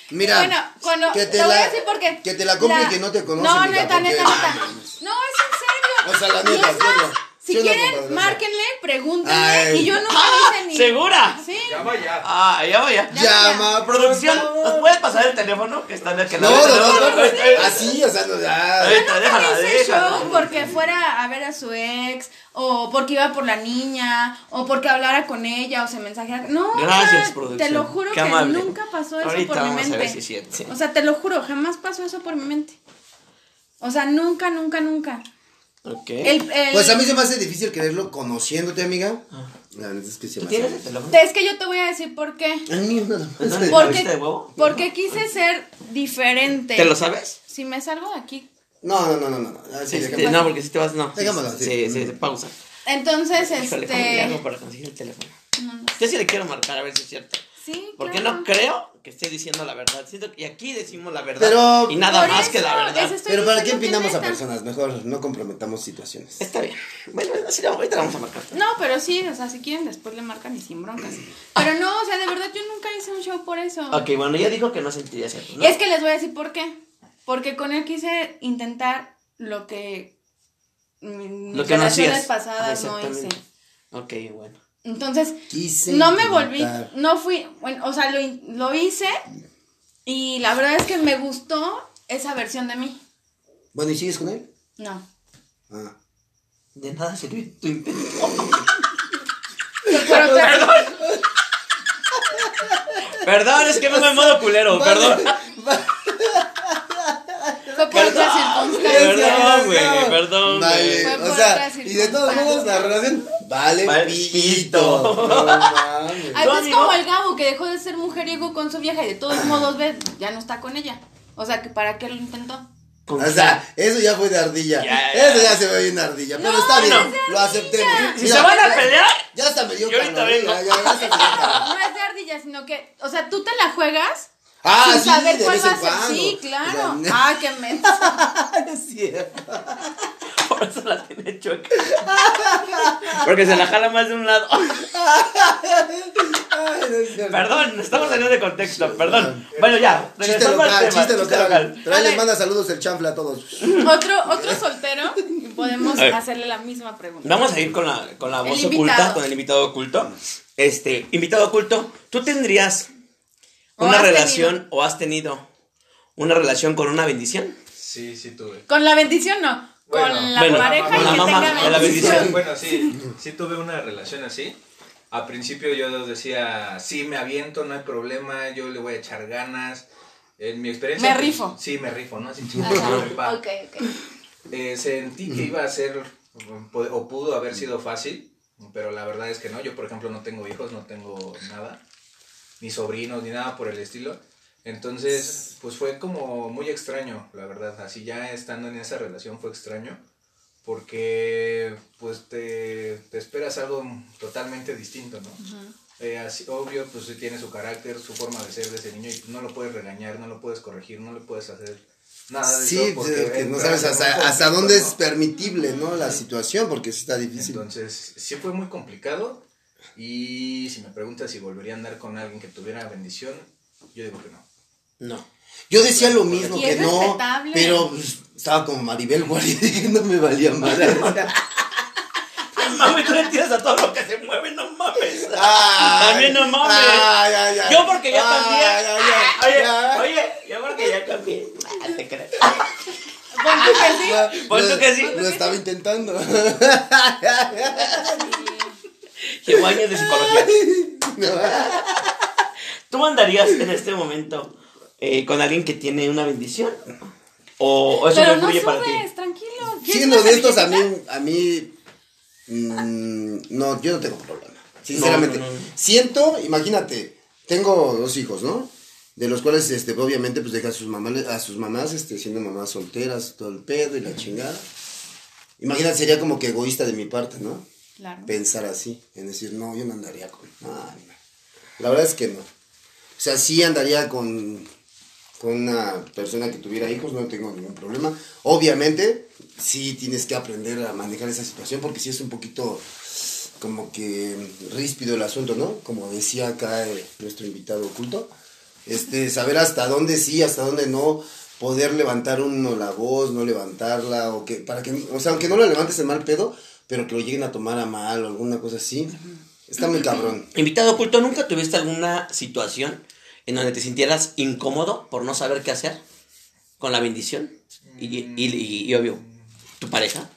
Mira, Bueno, cuando. que te te voy la- a decir por qué. que te la compre que no te conoce, No, neta, porque- neta, neta. No, es en serio. O sea, la Y neta, es ¿sí o no? Si ¿Sí o no, quieren, márquenle, pregúntenle. Ay. Y yo nunca hice ni. ¿Segura? Sí. Llama ya. Ah, ya vaya. Ya, Llama, Producción. ¿nos puedes pasar el teléfono que está aquel No, lado? no, no, no, Así, o sea, no, ya. Ahorita, Nunca déjala, hice déjala. show porque fuera a ver a su ex, o porque iba por la niña, o porque hablara con ella, o se mensajeara. No, Gracias, producción. Te lo juro Qué que amable. nunca pasó eso Ahorita por mi vamos a mente. ver si es cierto, sí. O sea, te lo juro, jamás pasó eso por mi mente. O sea, nunca, nunca, nunca. Ok. El, el- Pues a mí se me hace difícil creerlo conociéndote, amiga. La verdad es que se ¿Tú me tienes hace. el teléfono? Te- Es que yo te voy a decir por qué. El mío nada más. ¿Dónde? ¿Por ¿La qué? vista de huevo? Porque quise ser diferente. ¿Te lo sabes? Si me salgo de aquí. No, no, no, no, no. Así, Este, no, porque si te vas, no. Déjamelo Sí, así. sí, sí, sí, pausa. Entonces, Híjole, ¿cómo le hago este. para conseguir el teléfono? No, no. Yo sí le quiero marcar a ver si es cierto. Sí, Porque claro. no creo que esté diciendo la verdad. Siento que y aquí decimos la verdad. Pero- y nada más que la verdad. Pero ¿para qué empinamos a personas? Mejor no comprometamos situaciones. Está bien. Bueno, así ahorita vamos a marcar. No, pero sí, o sea, si quieren después le marcan y sin broncas. Pero no, o sea, de verdad yo nunca hice un show por eso. Ok, bueno, ya dijo que no sentiría cierto. ¿no? Y es que les voy a decir por qué. Porque con él quise intentar lo que mis Lo que no pasadas no hice. Ok, bueno. Entonces, Quise no me intentar. volví, no fui, bueno, o sea, lo, lo hice y la verdad es que me gustó esa versión de mí. Bueno, ¿y sigues con él? No. Ah. De nada sirvió tu intento. Pero te- Perdón, es que no me modo culero, perdón. fue por Perdón, otras circunstancias. Perdón, güey, perdón, Vale, Fue o por sea, y de todos modos la relación vale, Vale, pito. pito. No mames. Ay, ¿Tu pues amigo? como el Gabo que dejó de ser mujeriego con su vieja y de todos modos ve, ya no está con ella. O sea, que para qué lo intentó. ¿Con O sea, eso ya fue de ardilla. Ya, ya. Eso ya se ve bien ardilla. Pero No, está bien, no es lo aceptemos. Si Mira, se van a pelear, Ya hasta me dio Yo ahorita ya, ya, ya. No es de ardilla, sino que, o sea, tú te la juegas Ah, sin sí, saber de cuál va a ser. Sí, claro. O sea, Ah, qué mensa. es cierto. por eso la tiene chueca. Porque se la jala más de un lado. Perdón, estamos saliendo de contexto, perdón. Bueno, ya, Chiste al local, tema. chiste local. A les manda saludos el chanfle a todos. Otro, otro soltero, y podemos A ver. hacerle la misma pregunta. Vamos a ir con la, con la El voz invitado. oculta, con el invitado oculto. Este, invitado oculto, ¿tú tendrías ¿O una has relación o has tenido una relación con una bendición? Sí, sí tuve. Con la bendición no. Bueno, con la bueno, pareja con y la que mamá, tenga la bendición. Bueno, sí, sí tuve una relación así. A principio yo decía, sí, me aviento, no hay problema, yo le voy a echar ganas. En mi experiencia... Me pues, rifo. Sí, me rifo, ¿no? Así Ajá. chingón, pa. Ok, ok. Eh, sentí que iba a ser, o pudo haber sido fácil, pero la verdad es que no. Yo, por ejemplo, no tengo hijos, no tengo nada, ni sobrinos, ni nada por el estilo. Entonces, pues fue como muy extraño, la verdad. Así ya estando en esa relación fue extraño, porque pues te, te esperas algo totalmente distinto, ¿no? Eh, así, obvio, pues sí tiene su carácter, su forma de ser de ese niño y no lo puedes regañar, no lo puedes corregir, no le puedes hacer nada de Sí, eso. porque que no sabes hasta, hasta dónde es ¿no? permitible, ¿no? La situación, porque sí está difícil. Entonces, sí fue muy complicado. Y si me preguntas si volvería a andar con alguien que tuviera bendición, yo digo que no. No. Yo decía lo mismo que no, pero pues, estaba como Maribel Guardia y no me valía madre. Mami, tú le tiras a todo lo que se mueve, no mames. Ay, También no mames. ay, ay, ay. Yo porque ya cambié. oye, oye, yo porque ya cambié. Ah, te creo. Pon tú que sí. Pon tú que sí. Lo estaba intentando. Llevo años de psicología. ¿Tú andarías en este momento eh, con alguien que tiene una bendición? ¿O, o eso Pero no no influye para ti? subes, tranquilo. ¿Quieres Siendo honestos, a mí, a mí, mm, no, yo no tengo problema. Sinceramente. No, no, no. Siento, imagínate, tengo dos hijos, ¿no? De los cuales, este, obviamente, pues deja a sus mamás, a sus mamás, este, siendo mamás solteras, todo el pedo y la chingada. Imagínate, sería como que egoísta de mi parte, ¿no? Claro. Pensar así, en decir, no, yo no andaría con... no, no. La verdad es que no. O sea, sí andaría con, con una persona que tuviera hijos, no tengo ningún problema. Obviamente, sí tienes que aprender a manejar esa situación porque sí es un poquito como que ríspido el asunto, ¿no? Como decía acá eh, nuestro invitado oculto. Este, saber hasta dónde sí, hasta dónde no, poder levantar uno la voz, no levantarla, o que, para que, o sea, aunque no la levantes en mal pedo, pero que lo lleguen a tomar a mal o alguna cosa así, está muy cabrón. Invitado oculto, ¿nunca tuviste alguna situación en donde te sintieras incómodo por no saber qué hacer con la bendición? Y, y, y- y obvio, tu pareja.